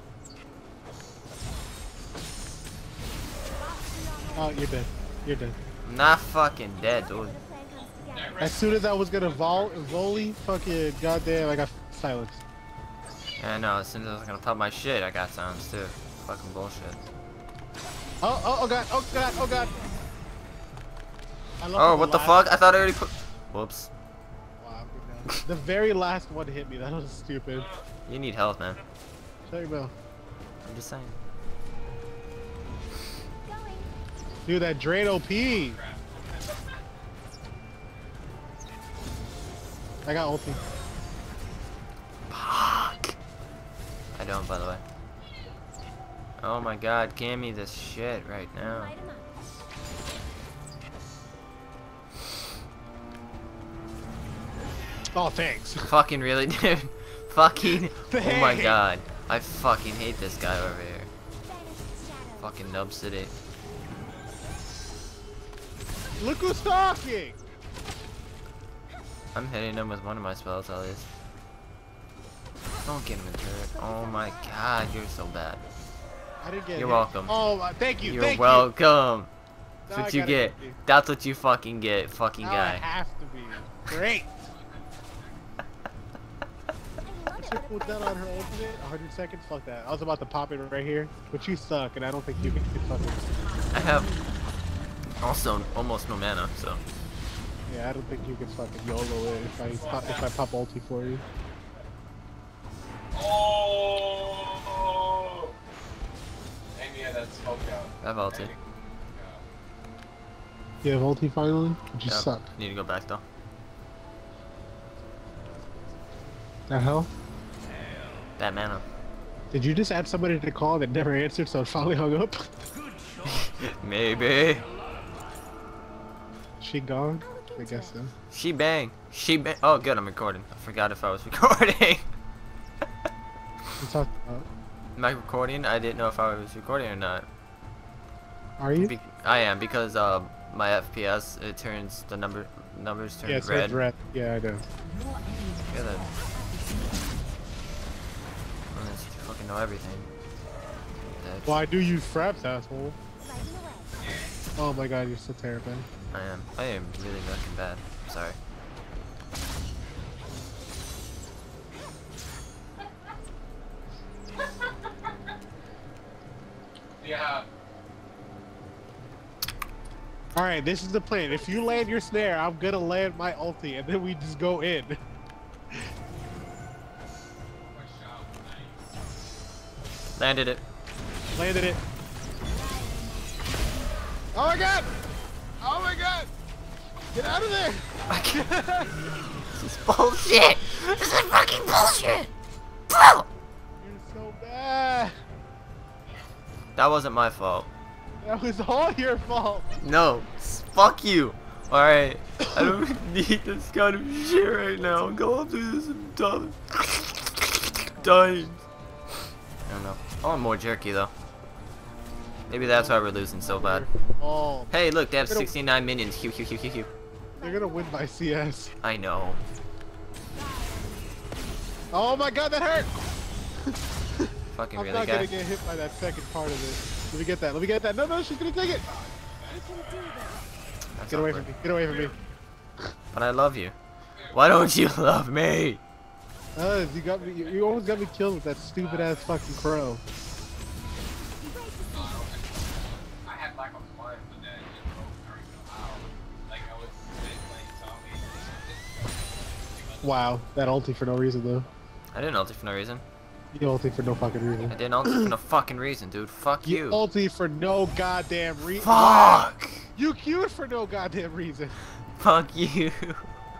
Oh, you're dead. You're dead. I'm not fucking dead, dude. The plan comes together. As soon as I was gonna vol volley, fucking goddamn, I got silenced. Yeah, I know. As soon as I was gonna pop my shit, I got silenced too. Fucking bullshit. Oh, oh, oh god, oh god, oh god. Oh, what the fuck? I thought I already put. Whoops. Wow, I'm good now. the very last one hit me. That was stupid. You need health, man. Shut your mouth. I'm just saying. Dude, that drain OP. I got ulti. Fuck. I don't, by the way. Oh my god, give me this shit right now. Oh, thanks. Fucking really, dude. Fucking. Oh my god. I fucking hate this guy over here. Fucking Nub City. Look who's talking. I'm hitting him with one of my spells at least. Don't get him in turret. Oh my god, you're so bad. I didn't get You're hit. welcome. Oh, my- thank you. You're thank welcome. You. That's what you get. That's what you fucking get, fucking Now I guy. have to be. Great. I love it Shit when put that on her comes ultimate. 100 seconds. Fuck that. I was about to pop it right here, but you suck, and I don't think you can fucking. I have also almost no mana, so. Yeah, I don't think you can fucking YOLO it if I pop, if I pop ulti for you. Oh! And yeah, that's smoked out. I have ulti. You have ulti finally? But you Yep. suck. Need to go back though. The hell? That mana. Did you just add somebody to the call that never answered, so it finally hung up? Maybe. she gone? I guess so. She bang. She bang. Oh, good. I'm recording. I forgot if I was recording. Am I recording? I didn't know if I was recording or not. Are you? Be I am because uh, my FPS it turns the number numbers turn yeah, red. says red. Yeah, I know. Yeah, know everything. Dead. Well, I do use fraps, asshole. Oh my god, you're so terrible. I am. I am really fucking bad. Sorry. Yeah. Alright, this is the plan. If you land your snare, I'm gonna land my ulti, and then we just go in. Landed it. Landed it. Oh my god! Oh my god! Get out of there! This is bullshit. This is fucking bullshit. Bro! You're so bad. That wasn't my fault. That was all your fault. No. Fuck you. Alright. I don't need this kind of shit right now. I'm going through this. I'm done. Dying. I don't know. I want more jerky though. Maybe that's why we're losing so bad. Oh, Hey, look, they have 69 minions. They're gonna win by CS. I know. Oh my god, that hurt! Fucking I'm really, not gonna get hit by that second part of it. Let me get that. Let me get that. No, no, she's gonna take it. We can do this. That's Get away from me. Get away from me. But I love you. Why don't you love me? Uh, you got me. You, you almost got me killed with that stupid ass fucking crow. I had lack of fun with that intro. I don't know how. Like, I was sitting playing zombies. Wow, that ulti for no reason though. I didn't ulti for no reason. You ulti for no fucking reason. I didn't ulti for no fucking reason, dude. Fuck You you. ulti for no goddamn reason. Fuck! You queued for no goddamn reason. Fuck you.